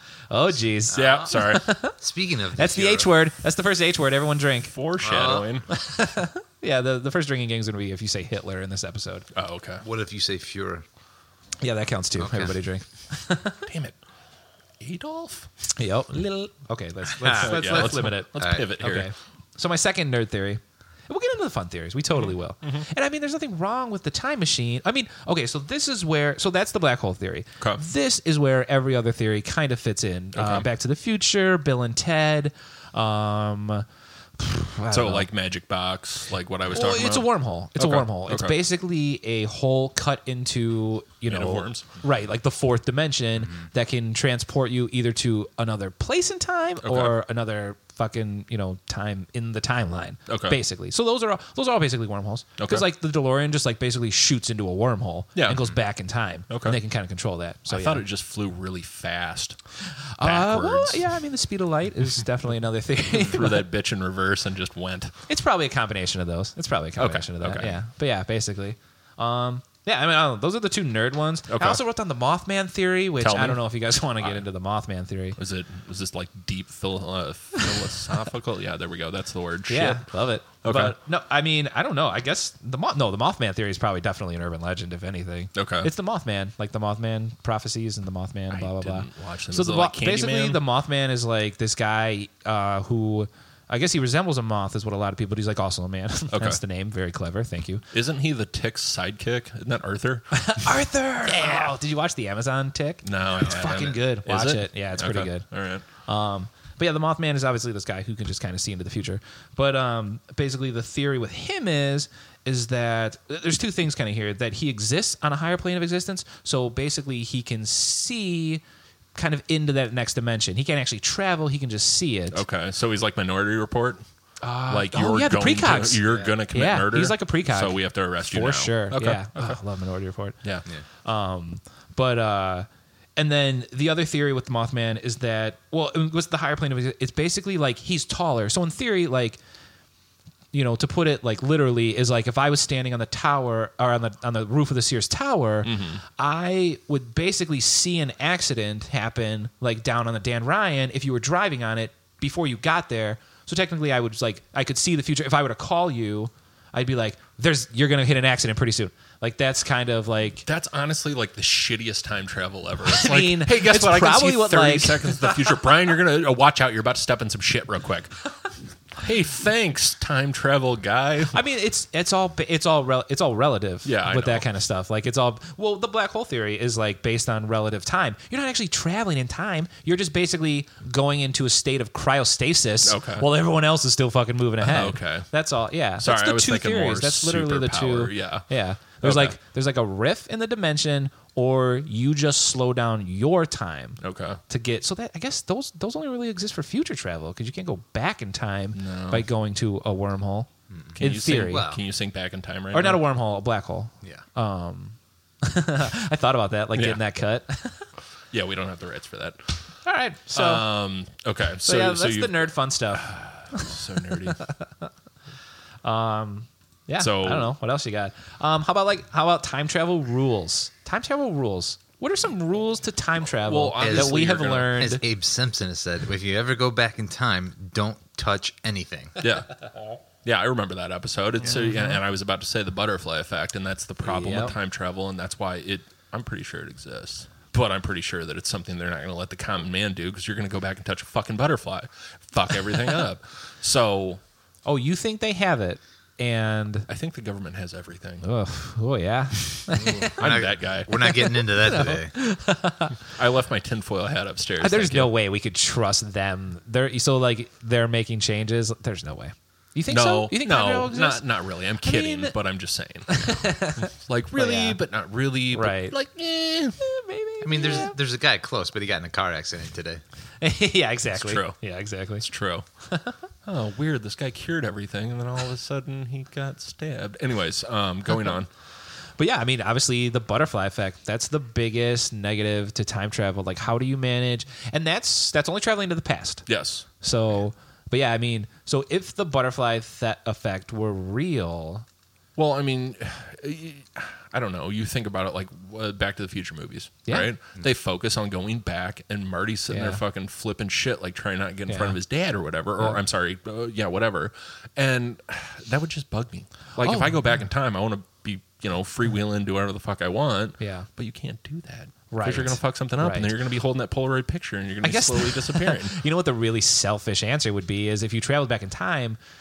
oh geez, yeah, sorry. Uh-huh. Speaking of, that's the Nicky, H word. That's the first H word. Everyone drink. Foreshadowing. Yeah, the, the first drinking game is gonna be if you say Hitler in this episode. oh, okay. What if you say Fuhrer? Yeah, that counts too. Okay. Everybody drink. Damn it. Adolf? Yep. Little. Okay, let's let's, let's, Yeah, let's let's- limit it. Let's All right. pivot here. Okay. So my second nerd theory. and We'll get into the fun theories. We totally Mm-hmm. will. And I mean, there's nothing wrong with the time machine. I mean, okay, so this is where, so that's the black hole theory. Okay. This is where every other theory kind of fits in. Uh, Okay. Back to the Future, Bill and Ted. Um, I So, don't know. like Magic Box, like what I was Uh, Well, talking it's a about. wormhole. It's Okay. a wormhole. It's Okay. basically a hole cut into you Made know of worms. Mm-hmm. right, like the fourth dimension that can transport you either to another place in time or another fucking you know time in the timeline. Okay. basically. So those are all, those are all basically wormholes because Okay. like the DeLorean just like basically shoots into a wormhole Yeah. and goes back in time. Okay. and they can kind of control that. So I yeah. thought it just flew really fast Uh, backwards well, yeah, I mean the speed of light is definitely another theory. threw that bitch in reverse and just went. It's probably a combination of those. It's probably a combination of that. okay. Yeah. But yeah, basically. Um, yeah, I mean, I don't know. those are the two nerd ones. Okay. I also wrote down the Mothman theory, which Tell I me. Uh, oh, don't know if you guys want to get into the Mothman theory. Was it? Was this like deep phil- uh, philosophical? yeah, there we go. That's the word. Yeah, Shit. love it. Okay. But no, I mean, I don't know. I guess the Moth. No, the Mothman theory is probably definitely an urban legend, if anything. Okay. It's the Mothman, like the Mothman prophecies and the Mothman, I blah blah blah. didn't watch them. So Is the, it like Mo- basically, Candyman? the Mothman is like this guy uh, who. I guess he resembles a moth, is what a lot of people. do. He's like also a man. Okay. That's the name. Very clever. Thank you. Isn't he the tick's sidekick? Isn't that Arthur? Arthur. Oh, did you watch the Amazon Tick? No, it's fucking good. Watch it? Yeah, it's pretty good. All right. But yeah, the Mothman is obviously this guy who can just kind of see into the future. But um, basically, the theory with him is is that uh, there's two things kind of here that he exists on a higher plane of existence. So basically, he can see kind of into that next dimension. He can't actually travel. He can just see it. Okay, so he's like Minority Report. like oh, you're yeah, the going precogs. to, you're gonna commit Yeah, murder. he's like a precog. So we have to arrest you for now. sure. Okay. Yeah, Ugh, love Minority Report. Yeah. Yeah. But uh, and then the other theory with the Mothman is that well, what's the higher plane of exi- it's basically like he's taller. So in theory, like you know, to put it like literally, is like if I was standing on the tower or on the on the roof of the Sears Tower, I would basically see an accident happen like down on the Dan Ryan if you were driving on it before you got there. So technically, I would like I could see the future. If I were to call you, I'd be like, "There's you're gonna hit an accident pretty soon." Like that's kind of like That's honestly like the shittiest time travel ever. It's like, mean, hey, guess it's what? I can see probably what, 30 like- seconds in the future. Brian, you're going to uh, watch out. You're about to step in some shit real quick. hey, thanks, time travel guy. I mean, it's it's all it's all rel- it's all relative. Yeah, I with know. that kind of stuff. Like it's all well, the black hole theory is like based on relative time. You're not actually traveling in time. You're just basically going into a state of cryostasis Okay. while everyone else is still fucking moving ahead. okay. that's all. Yeah, Sorry, that's the I was two thinking more theories. that's literally the two. superpower, yeah. yeah. There's Okay. like there's like a riff in the dimension, or you just slow down your time Okay. to get so that I guess those those only really exist for future travel because you can't go back in time by going to a wormhole. in you theory, Sing, Wow. Can you sink back in time right or now? not a wormhole, a black hole. Yeah. Oh. I thought about that, like Yeah. getting that cut. yeah, we don't have the rights for that. All right, so, Um, okay. So, so yeah, so that's you the nerd fun stuff. so nerdy. Yeah, So- I don't know what else you got. Um, how about like how about time travel rules? Time travel rules. What are some rules to time travel Well, that obviously we you're have gonna- learned? As Abe Simpson has said, if you ever go back in time, don't touch anything. Yeah. Yeah, I remember that episode. It's so, and, and I was about to say the butterfly effect, and that's the problem Yep. with time travel, and that's why it. I'm pretty sure it exists, but I'm pretty sure that it's something they're not going to let the common man do because you're going to go back and touch a fucking butterfly, fuck everything up. So oh, you think they have it, and I think the government has everything. ugh, oh yeah, I'm not- that guy. We're not getting into that today. I left my tinfoil hat upstairs. Uh, there's Thank no way we could trust them. They're so like they're making changes. There's no way. You you. think no, so? You think time travel no, exists? not not really. I'm kidding, mean- but I'm just saying. like really, yeah. but not really. but, Right. like eh. Eh, maybe. I mean, there's there's a guy close, but he got in a car accident today. yeah, exactly. true. Yeah, exactly. It's true. oh, weird. This guy cured everything, and then all of a sudden he got stabbed. Anyways, um, going on. But yeah, I mean, obviously the butterfly effect, that's the biggest negative to time travel. Like how do you manage? And that's that's only traveling to the past. Yes. So, but yeah, I mean, so if the butterfly th- effect were real, Well, I mean, I don't know. You think about it like uh, Back to the Future movies, Yeah. Mm. right? They focus on going back, and Marty's sitting Yeah. there fucking flipping shit, like trying not to get in Yeah. front of his dad or whatever. Or I'm sorry, uh, yeah, whatever. And that would just bug me. Like if Oh, I go back in time, I want to be. You know, freewheeling, do whatever the fuck I want. Yeah. but you can't do that Right. because you're gonna fuck something up, Right. and then you're gonna be holding that Polaroid picture, and you're gonna I be guess- slowly disappearing. you know what the really selfish answer would be is if you traveled back in time,